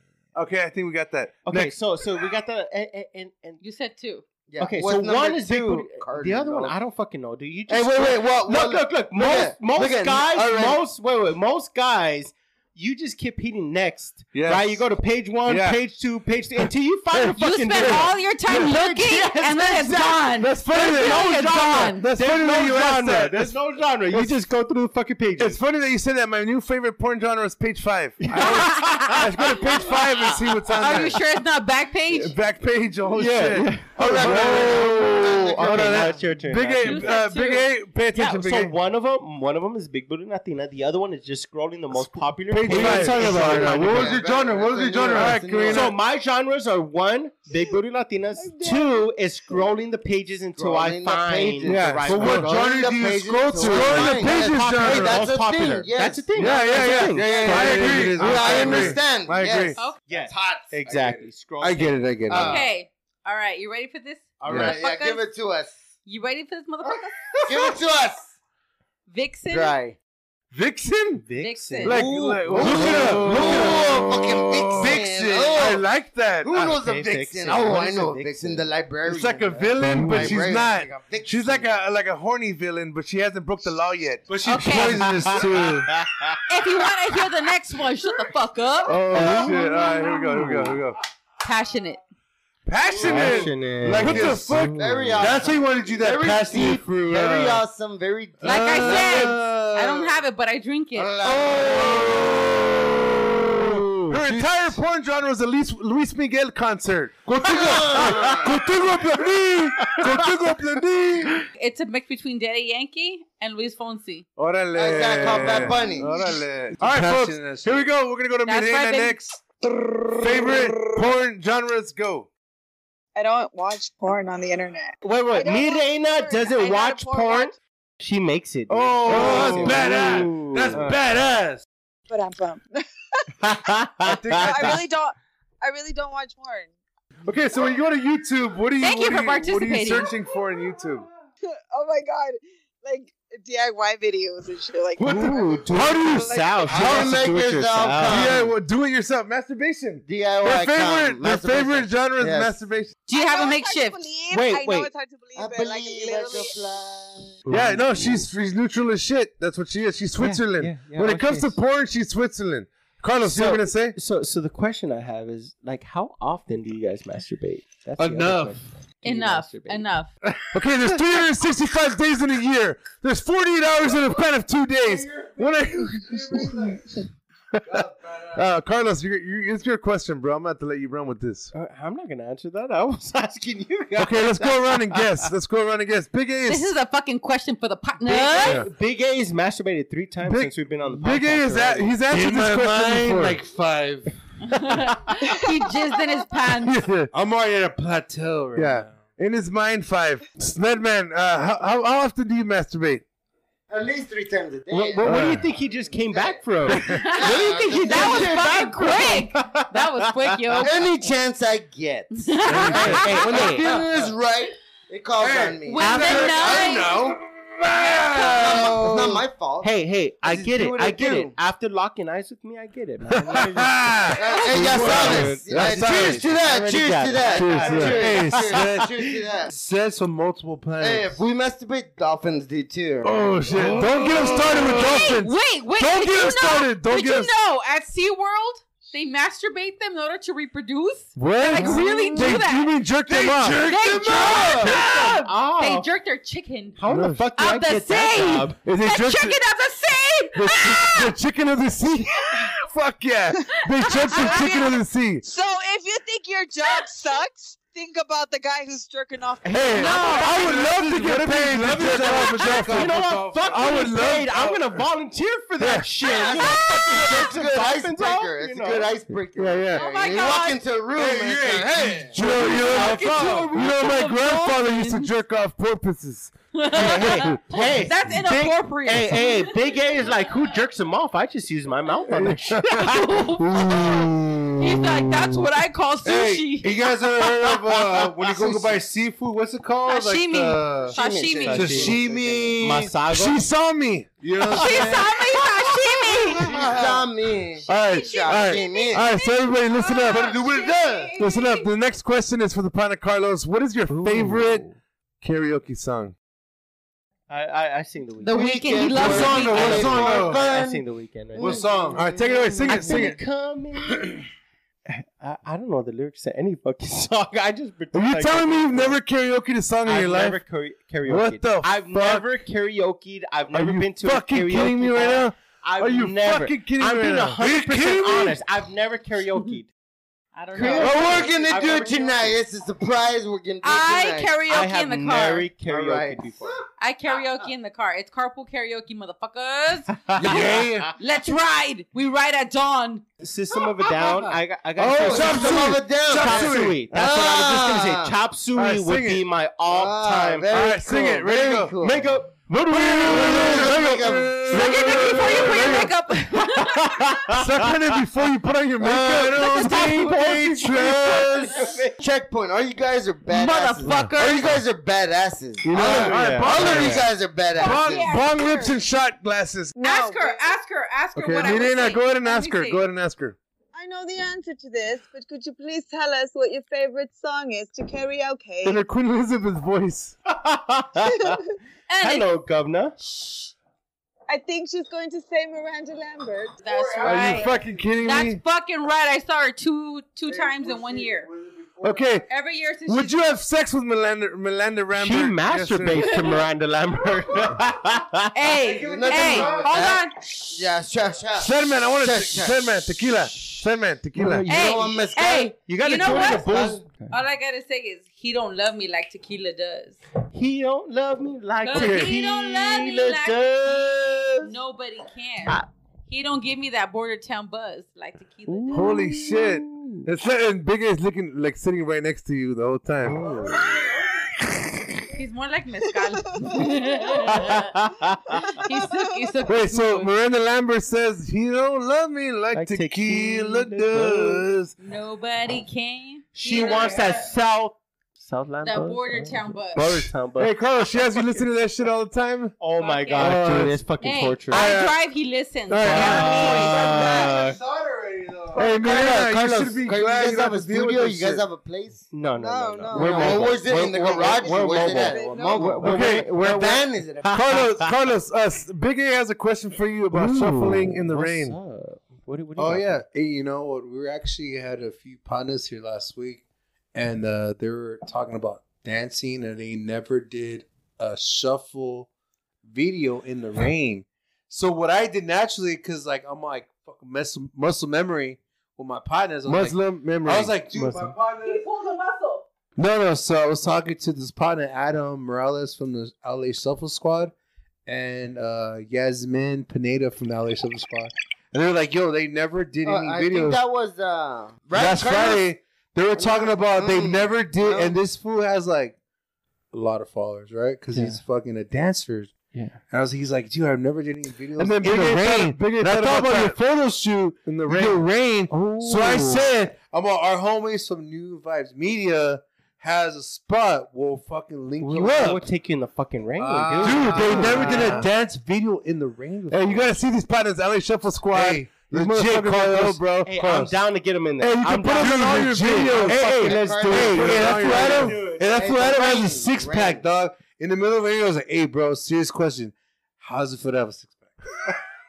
Okay, I think we got that. Okay, Next. so so we got the and and, and You said two. Yeah. okay. what's so number one is big two? booty. The other one, Cardinal. I don't fucking know. Do you? Hey, Just wait, wait, what? look, what- look, look. Most at- most look at- guys, all right. most wait, wait, most guys. You just keep hitting next, Yes. right? You go to page one, Yeah. page two, page three, until you find the You fucking. spend video. all your time looking, Yes, and then it's gone. That's funny. That, no it's genre. gone. That's There's funny that you no asked genre. that. There's no genre. You just go through the fucking It's pages. funny that you said that. My new favorite porn genre is page five. I always- I go to page five and see what's on Are there. you sure it's not back page? Back page. Oh Yeah. shit. Yeah. All right, Oh, all right, okay, all now right. it's your turn. now it's your Big turn. A, uh, Big A, pay Yeah, attention, Big so A. one of them, one of them is Big Booty Latina. The other one is just scrolling the most popular Page pages. five. Sorry about Sorry, that. man. What was Yeah, your but- genre? What was your that's a new genre? one, All right, that's a new Karina. one. So my genres are one, big booty Latinas. Two is scrolling the pages until Scrolling I the find pages. the Yeah, right but one. what Scrolling genre the do you pages scroll to through? Scroll the find. That's pages popular. Hey, that's genre. a Most thing, popular. yes. That's a thing. Yeah, yeah, That's a yeah, thing. yeah, yeah, yeah. Yeah, I it agree. is. Yeah, I I agree. understand. I yes. agree. Okay. Yes, hot. exactly. Scroll. I get it. I get it. Uh, Okay. All right. You ready for this? All right, yeah, Motherfuckers. give it to us. You ready for this motherfucker? Give it to us. Vixen. Dry. Vixen? Vixen. Like, Ooh. like Ooh. look it up. Ooh, Look it up. fucking Vixen. Vixen. Oh. I like that. Who Uh, knows okay, a vixen? vixen. Oh, What I is know a a vixen. vixen? The librarian. It's like a villain, but she's Librarian. not. Like a vixen. She's like a like a horny villain, but she hasn't broke the law yet. But she's Okay. poisonous too. If you want to hear the next one, shut the fuck up. Oh shit! All right, here we go. Here we go. Here we go. Passionate. Passionate. Passionate. Like What the this. fuck? Very awesome. That's how you want to do that. Very Passionate deep, fruit. Very uh, awesome. Very deep. Like I said, uh, I don't have it, but I drink it. Oh. Her entire porn genre was a Luis, Luis Miguel concert. Contigo, contigo planí, contigo planí. It's a mix between Daddy Yankee and Luis Fonsi. Órale. That's not called Bad Bunny. Órale. All right, folks. Here we go. We're gonna go to That's my Mirena baby. next. Favorite porn genres go. I don't watch porn on the internet. Wait, wait. I don't Me watch Reina porn. I'm doesn't not a watch porn porn. watch- She makes it. Oh, Uh. Ooh. that's Ooh. badass. That's badass. But I'm bummed. I really don't. I really don't watch porn. Okay, so when you go to YouTube, what do you Thank what you do for what are you participating. searching for in YouTube? oh my god! Like DIY videos and shit like What that. the- Ooh, do How do you it South. How She wants to make do it yourself yourself. come? yeah, well, do it yourself. Masturbation. DIY. Their account, favorite, their um, masturbation. favorite genre is Yes. masturbation. Do you have I a know it's hard makeshift? to believe. Wait, I know wait. it's hard to believe, I but like believe I literally, shall fly. Yeah, no, she's she's neutral as shit. That's what she is. She's Switzerland. when it comes to porn, she's Switzerland. Carlos, you So- what I'm gonna say? so, so the question I have is like, how often do you guys masturbate? That's the other Enough. question. Do you Enough. masturbate? Enough. Okay, there's 365 days in a year. There's 48 hours in a span of two days. What are uh, Carlos, you you it's your question, bro. I'm about to let you run with this. Uh, I'm not gonna answer that. I was asking you guys. Okay, let's go around and guess. Let's go around and guess. Big This A's. is a fucking question for the partner. Yeah. Big A is masturbated three times Big- since we've been on the podcast. Big A is at, already. he's answered this question before. like five. he jizzed in his pants. I'm already at a plateau right Yeah. in his mind, five. Smedman, uh, how, how how often do you masturbate? At least three times a day. What, what, what do you think he just came back from? do you think he that was fucking quick. That was quick, yo. Any chance I get. Hey, when the hey. feeling is right, it calls Hey, on me. When the I night know. it's not my fault. Hey, hey, I just get do it. what I I get do. it. After locking eyes with me, I get it. man. Hey, y'all saw this. Y'all saw cheers it. to that. Already Cheers got to it. that. Cheers, yeah. Hey, cheers, cheers, cheers to that. Says on multiple planets. Hey, if we masturbate, dolphins do too. Oh shit! Don't get him started with Wait, dolphins. wait, wait. Don't did get you us know- started. Don't did get you us- know at SeaWorld they masturbate them in order to reproduce? What? Like, really do They- that. You mean jerk them off? They jerk them up. oh, They jerk their chicken. how in the fuck did Out I the get that same. job? If they The jerk chicken the, of the same. the, chi- the chicken of the sea. Fuck yeah! They jerk the chicken of the sea. So if you think your job sucks, think about the guy who's jerking off. Hey, I would love to get paid to jerk off a dolphin. You know what? Fuck I would getting love- paid. I'm gonna volunteer for that shit. You know, It's a fucking jerk good some dolphins off, icebreaker. It's you a know. good icebreaker. Yeah, yeah. Oh my you God. walk into a room and it's like, hey, You know, you know, Fucking jerk you know, my off grandfather dolphins. used to jerk off porpoises. Hey, That's big- inappropriate. Hey, hey, Big A is like, who jerks him off? I just use my mouth on that shit. He's He's like, that's what I call sushi. you guys ever heard of uh, when you go go buy seafood? What's it called? Sashimi. Like the Sashimi. Sashimi. sashimi. She Masago. saw me. You know what I'm She saying? saw me Ah, sashimi. You saw me. All right, all right, all Sashimi. right. So everybody, listen up. Better do what it does. Listen up. The next question is for the Pana Carlos. What is your favorite karaoke song? I, I, I seen the weekend. The weekend. He Weekend. loves the What song, though? What weekend. song, though? I seen the weekend. Right What now. song? All right, take it away. Sing it. Sing Sing it. coming. I, I don't know the lyrics to any fucking song. I just Are pretend. you I telling me know the you've lyrics. never karaoke a song in I've your never life? karaoke. karaokeed. What the I've fuck? never karaokeed. I've Are never you been to a fucking karaoke kidding me right bar. now? I've Are you never. fucking kidding I'm me right being now? Are you 100 kidding percent me? honest. I've never karaokeed. I don't Clear. know. What we're gonna I've do already- tonight? It's a surprise. We're gonna do I tonight. I karaoke have in the car. never karaoke Alright. before. I karaoke in the car. It's carpool karaoke, motherfuckers. Yeah. Let's ride. We ride at dawn. System of a Down. I got. I got. Oh, karaoke. Chop Some Suey. of it down. Chop Chop Suey. Suey. That's what I was just gonna Ah. say. Chop Suey Alright, would sing it. be my all-time. very All right, sing cool, it. Ready, very go. Cool. Makeup. Suck your dick before you put on Makeup. makeup. Suck on it before you put on your Uh, makeup. Dangerous. Checkpoint. All you guys are badasses. Motherfucker. All you guys are badasses. You know, all right, Oh, Yeah. All of you bong- guys are badasses. bong- Bong lips and shot glasses. ask her. Ask her. Ask her Okay, what I would Nina, sing. go ahead and Let ask me her. see. Go ahead and ask her. I know the answer to this, but could you please tell us what your favorite song is to In karaoke? her Queen Elizabeth voice. Ah, And Hello, governor. I think she's going to say Miranda Lambert. That's Or- uh, Are Right. you fucking kidding That's me? fucking right. I saw her two two times in one year. Okay. Every year since Would she's- you have sex with Melinda, Melinda Rambert? She Yes or no? masturbates to Miranda Lambert. Hey, hey, There's hold nothing wrong with that. on. Yeah, sure, sure. Sandman, I want to. Sure, sure. Sandman, tequila. Sandman, tequila. You Hey, don't want mezcal? hey, you gotta You know join what? the bulls. all I gotta say is he don't love me like tequila does. He don't love me like Cause tequila he don't love me like- does. Nobody can. Ah. He don't give me that border town buzz like tequila does. Holy shit. It's like, and Big A's looking like sitting right next to you the whole Oh. time. He's more like mezcal. he's so, he's so Wait, so Miranda Lambert says he don't love me like, Like tequila, tequila does. nobody can. she wants that South Southland That bus? border Uh, town bus. Border town bus. Hey, Carl, she has you listen to that shit all the time. oh my fuck god, yeah. dude, it's fucking Hey, torture. I drive, he listens. All right. Uh, Hey, Mariana, Carlos, you should be Carlos, glad you guys have a to deal with studio? You this guys shit. have a place? no, no, no, No, no. no. We're Or mobile. was it We're- in the we're- garage? We're was it at? mobile. We're- Mobile. we're- Okay. Where van is it? at? Carlos, Carlos, us. Big A has a question for you about Ooh, shuffling in the what's rain. up? What, do- what do you Oh got? yeah, Hey, you know what? We actually had a few panas here last week, and uh, they were talking about dancing, and they never did a shuffle video in the rain. So what I did naturally, because like I'm like fucking muscle, muscle memory with my partners. I was like, Muslim memory. I was like, dude, my Muslim. partner. pulled a muscle. No, no. So I was talking to this partner, Adam Morales from the LA Shuffle Squad, and uh, Yasmin Pineda from the LA Shuffle Squad, and they were like, "Yo, they never did Uh, any I videos." think that was uh, That's right. They were talking about they Mm. never did, No. and this fool has like a lot of followers, right? Because Yeah. he's fucking a dancer. Yeah. And I was, he's like, dude, I've never did any videos. and then Big in the A thought- rain. Big A And I thought about your that photo shoot, in the your rain. rain. So I Ooh. said, I'm all, our homies from New Vibes Media has a spot. We'll fucking link We'll, you up. we'll take you in the fucking rain, Ah. dude. Dude, they Dude, they never never did a did dance video in the rain. a. Hey, you gotta see these partners, LA Shuffle Squad. Hey, These legit, motherfuckers are dope, Carlos. bro. Hey, I'm Carlos. down to get him in there. Hey, you can I'm put down. them in all your Legit. videos. Hey, Hey, hey, let's do Hey, it. Hey, Put it on that's your what Adam, videos. and that's Hey, what Adam rain, has a six rain. pack, dog. In the middle of the video, I was like, "Hey, bro, serious question. How's it for to have a six pack?"